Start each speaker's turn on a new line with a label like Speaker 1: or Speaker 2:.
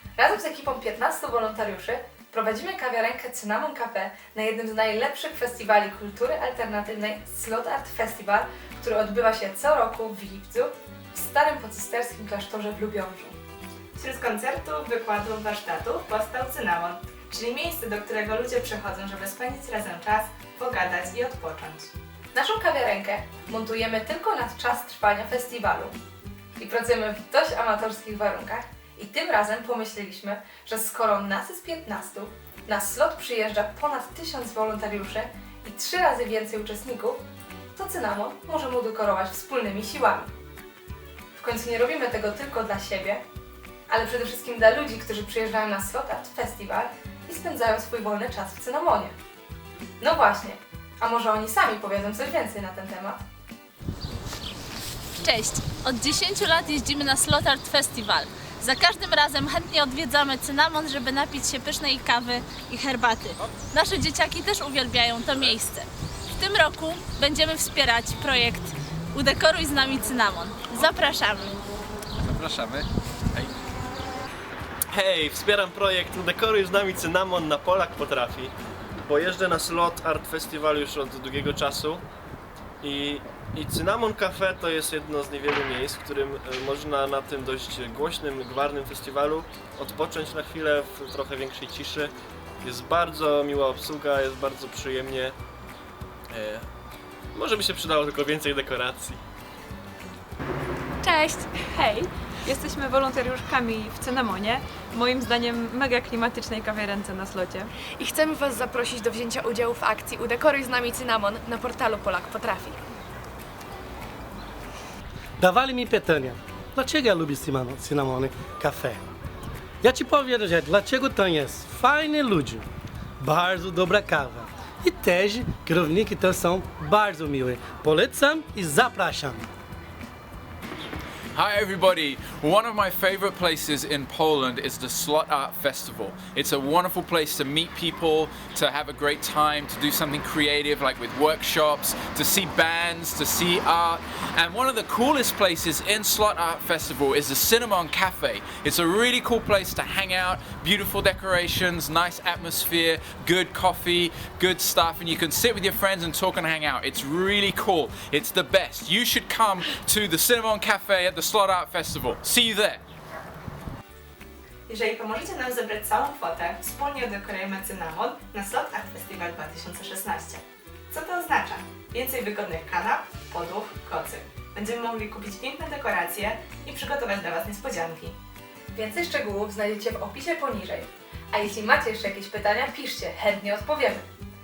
Speaker 1: razem z ekipą 15 wolontariuszy prowadzimy kawiarenkę Cynamon Cafe na jednym z najlepszych festiwali kultury alternatywnej Slot Art Festival, który odbywa się co roku w lipcu w starym pocysterskim klasztorze w Lubiążu.
Speaker 2: Wśród koncertów, wykładów, warsztatów powstał Cynamon, czyli miejsce, do którego ludzie przychodzą, żeby spędzić razem czas, pogadać i odpocząć.
Speaker 1: Naszą kawiarenkę montujemy tylko na czas trwania festiwalu i pracujemy w dość amatorskich warunkach. I tym razem pomyśleliśmy, że skoro nas jest 15, na slot przyjeżdża ponad 1000 wolontariuszy i trzy razy więcej uczestników, to Cynamon możemy udekorować wspólnymi siłami. W końcu nie robimy tego tylko dla siebie, ale przede wszystkim dla ludzi, którzy przyjeżdżają na Slot Art Festival i spędzają swój wolny czas w Cynamonie. No właśnie, a może oni sami powiedzą coś więcej na ten temat?
Speaker 3: Cześć! Od 10 lat jeździmy na Slot Art Festival. Za każdym razem chętnie odwiedzamy Cynamon, żeby napić się pysznej kawy i herbaty. Nasze dzieciaki też uwielbiają to miejsce. W tym roku będziemy wspierać projekt Udekoruj z nami Cynamon. Zapraszamy!
Speaker 4: Zapraszamy. Hej. Hej, wspieram projekt Dekoruj z nami Cynamon na Polak potrafi. Bo jeżdżę na slot Art Festival już od długiego czasu i, i Cynamon Cafe to jest jedno z niewielu miejsc, w którym e, można na tym dość głośnym, gwarnym festiwalu odpocząć na chwilę w trochę większej ciszy. Jest bardzo miła obsługa, jest bardzo przyjemnie. E, może by się przydało tylko więcej dekoracji.
Speaker 5: Cześć! Hej! Jesteśmy wolontariuszkami w Cynamonie, moim zdaniem mega klimatycznej kawiarence na slocie.
Speaker 6: I chcemy Was zaprosić do wzięcia udziału w akcji Udekoruj z nami Cynamon na portalu Polak Potrafi.
Speaker 7: Dawali mi pytania, dlaczego ja lubię cynamon, cynamony, kafe. Ja ci powiem, że dlaczego to jest fajni ludzie, bardzo dobra kawa i też kierowniki też są bardzo miłe. Polecam i zapraszam.
Speaker 8: Hi everybody! One of my favorite places in Poland is the Slot Art Festival. It's a wonderful place to meet people, to have a great time, to do something creative like with workshops, to see bands, to see art. And one of the coolest places in Slot Art Festival is the Cinnamon Cafe. It's a really cool place to hang out, beautiful decorations, nice atmosphere, good coffee, good stuff, and you can sit with your friends and talk and hang out. It's really cool. It's the best. You should come to the Cinnamon Cafe at the Slot Art Festival. See you there.
Speaker 2: Jeżeli pomożecie nam zebrać całą kwotę, wspólnie udekorujemy Cynamon na Slot Art Festival 2016. Co to oznacza? Więcej wygodnych kanap, podłóg, kocy. Będziemy mogli kupić piękne dekoracje i przygotować dla Was niespodzianki.
Speaker 1: Więcej szczegółów znajdziecie w opisie poniżej. A jeśli macie jeszcze jakieś pytania, piszcie, chętnie odpowiemy.